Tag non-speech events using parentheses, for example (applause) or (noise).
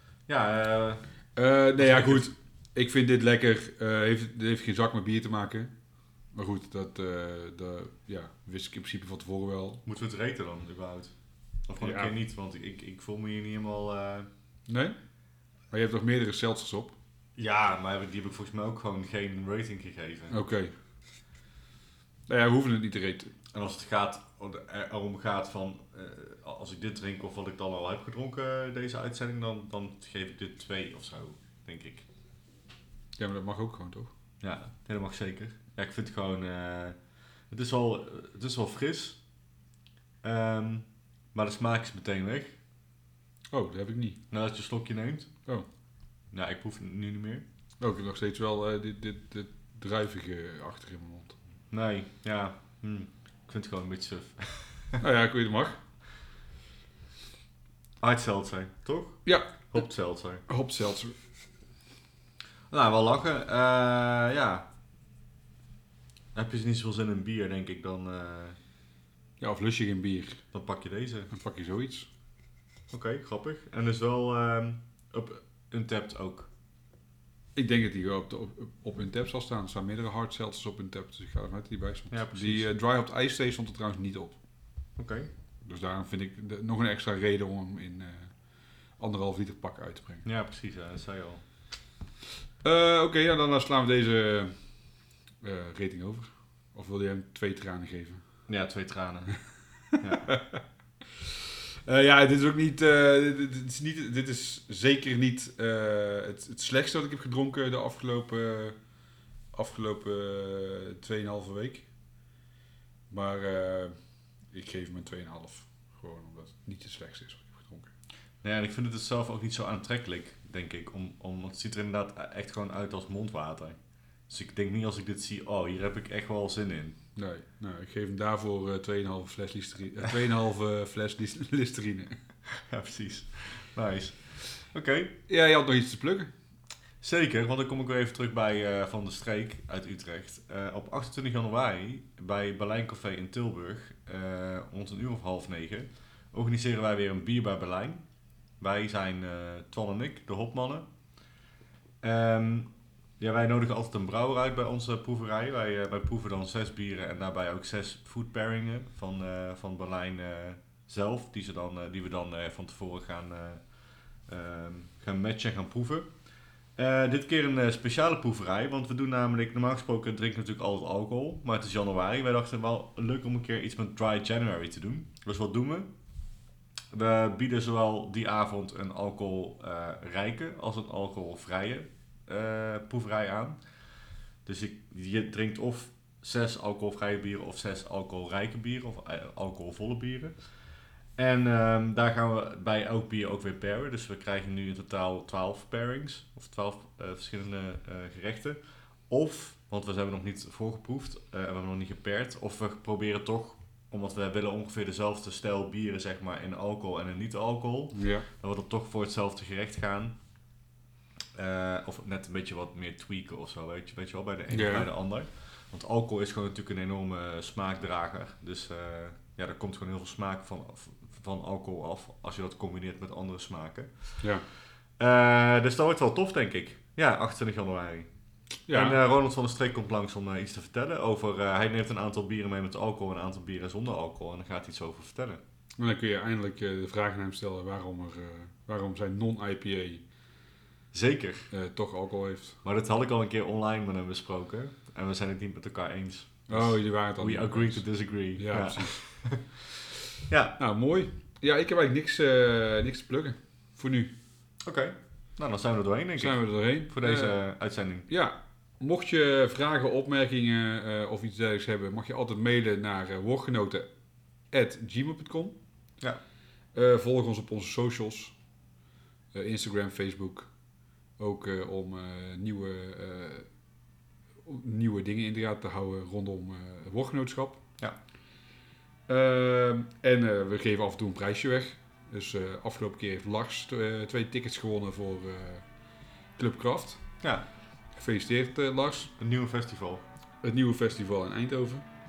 Ja, eh, Eh, nee, ja, goed. Ik vind dit lekker. Eh, heeft, het heeft geen zak met bier te maken. Maar goed, dat, eh, dat ja, wist ik in principe van tevoren wel. moeten we het reten dan, überhaupt? Of gewoon Ja. een keer niet, want ik, ik, ik voel me hier niet helemaal... eh, Nee? Maar je hebt nog meerdere seltzers op. Ja, maar die heb ik volgens mij ook gewoon geen rating gegeven. Oké. Nou ja, we hoeven het niet te reten. En als het gaat, eh, erom gaat van, eh, als ik dit drink of wat ik dan al heb gedronken eh, deze uitzending, dan, dan geef ik dit twee of zo, denk ik. Ja, maar dat mag ook gewoon, toch? Ja, nee, dat mag zeker. Ja, ik vind het gewoon, eh, het, is wel, het is wel fris, Ehm, maar de smaak is meteen weg, Oh, dat heb ik niet. nadat je een slokje neemt. Oh. Nou, ik proef het nu niet meer. Oh, ik heb nog steeds wel eh, dit, dit, dit druivige achter in mijn (laughs) mond. Nee, ja, hm, ik vind het gewoon een beetje suf. nou ja, ik weet het mag. Hard seltzer, toch? Ja. Hop seltzer. Hop seltzer. Nou, wel lachen. Eh, ja. Heb je niet zoveel zin in bier, denk ik, dan, eh, Ja, of lust je geen bier, dan pak je deze. dan pak je zoiets. Oké, grappig. En dus wel ehm op Untapped ook. Ik denk dat die wel op, de- op, op hun tab zal staan. Er staan meerdere hard seltzers op hun tab, dus ik ga ervan uit dat die bij stond. Ja, precies. Die eh, dry-hopped ijs thee stond er trouwens niet op. Oké. Dus daarom vind ik de- nog een extra reden om hem in eh, anderhalf liter pak uit te brengen. Ja, precies. Ja, dat zei je al. Eh, Oké, ja, dan eh, slaan we deze eh, rating over. Of wil je hem twee tranen geven? Ja, twee tranen. Eh, ja, dit is ook niet, eh, dit, dit is niet. Dit is zeker niet eh, het, het slechtste wat ik heb gedronken de afgelopen, afgelopen eh, 2,5 week. Maar eh, ik geef hem een 2,5. Gewoon omdat het niet het slechtste is wat ik heb gedronken. nee, en ik vind het dus zelf ook niet zo aantrekkelijk, denk ik. Om, om, want het ziet er inderdaad echt gewoon uit als mondwater. Dus ik denk niet als ik dit zie, oh, hier heb ik echt wel zin in. (laughs) Nee, nou, ik geef hem daarvoor eh 2,5 fles listerine. eh, 2,5 eh, fles lis- listerine. Ja, precies. Nice. Oké. Ja, je had nog iets te plukken. Zeker, want dan kom ik weer even terug bij eh, Van der Streek uit Utrecht. Eh, op 28 januari bij Berlijn Café in Tilburg, eh, rond een uur of half negen, organiseren wij weer een bier bij Berlijn. Wij zijn eh, Twan en ik, de hopmannen. Ehm, ja, wij nodigen altijd een brouwer uit bij onze proeverij. Wij, eh, wij proeven dan zes bieren en daarbij ook zes food pairingen van, eh, van Berlijn eh, zelf, die, ze dan, eh, die we dan eh, van tevoren gaan, eh, ehm, gaan matchen en gaan proeven. Eh, dit keer een eh, speciale proeverij, want we doen namelijk, normaal gesproken drinken we natuurlijk altijd alcohol, maar het is januari. Wij dachten wel leuk om een keer iets met Dry January te doen. Dus wat doen we? We bieden zowel die avond een alcoholrijke eh, als een alcoholvrije eh, proeverij aan. Dus ik, je drinkt of zes alcoholvrije bieren of zes alcoholrijke bieren of eh, alcoholvolle bieren. En ehm, daar gaan we bij elk bier ook weer pairen. Dus we krijgen nu in totaal 12 pairings. Of 12 eh, verschillende eh, gerechten. Of, want we hebben nog niet voorgeproefd. eh, en we hebben nog niet gepaired. Of we proberen toch, omdat we willen ongeveer dezelfde stijl bieren zeg maar in alcohol en in niet-alcohol. Ja. Dat we dan toch voor hetzelfde gerecht gaan. Eh, of net een beetje wat meer tweaken of zo, weet je, weet je wel, bij de een Ja. of bij de ander. Want alcohol is gewoon natuurlijk een enorme eh, smaakdrager. Dus eh, ja, er komt gewoon heel veel smaak van, van alcohol af als je dat combineert met andere smaken. Ja. Eh, dus dat wordt wel tof, denk ik. Ja, 28 januari. Ja. En eh, Ronald van der Streek komt langs om eh, iets te vertellen over... eh, hij neemt een aantal bieren mee met alcohol en een aantal bieren zonder alcohol. En daar gaat hij iets over vertellen. En dan kun je eindelijk eh, de vraag aan hem stellen waarom, er, eh, waarom zijn non-IPA Zeker. eh, toch alcohol heeft. Maar dat had ik al een keer online met hem besproken. En we zijn het niet met elkaar eens. Dus Oh, jullie waren het al. we niet. agree to disagree. Ja, ja. precies. Ja. Nou, mooi. Ja, ik heb eigenlijk niks, eh, niks te plukken. Voor nu oké. Nou, dan zijn we er doorheen, denk zijn ik. we er doorheen. Voor deze Eh, eh, uitzending. ja, mocht je vragen, opmerkingen eh, of iets dergelijks hebben, mag je altijd mailen naar uh, woordgenoten.gmail.com. Ja. Eh, volg ons op onze socials. Eh, Instagram, Facebook. Ook eh, om eh, nieuwe, eh, om nieuwe dingen in de gaten te houden rondom eh het woordgenootschap. Ja. Ehm, en eh, we geven af en toe een prijsje weg. Dus eh, afgelopen keer heeft Lars eh, twee tickets gewonnen voor eh Club Kraft. Ja. Gefeliciteerd eh, Lars Een nieuw festival. het nieuwe festival in Eindhoven.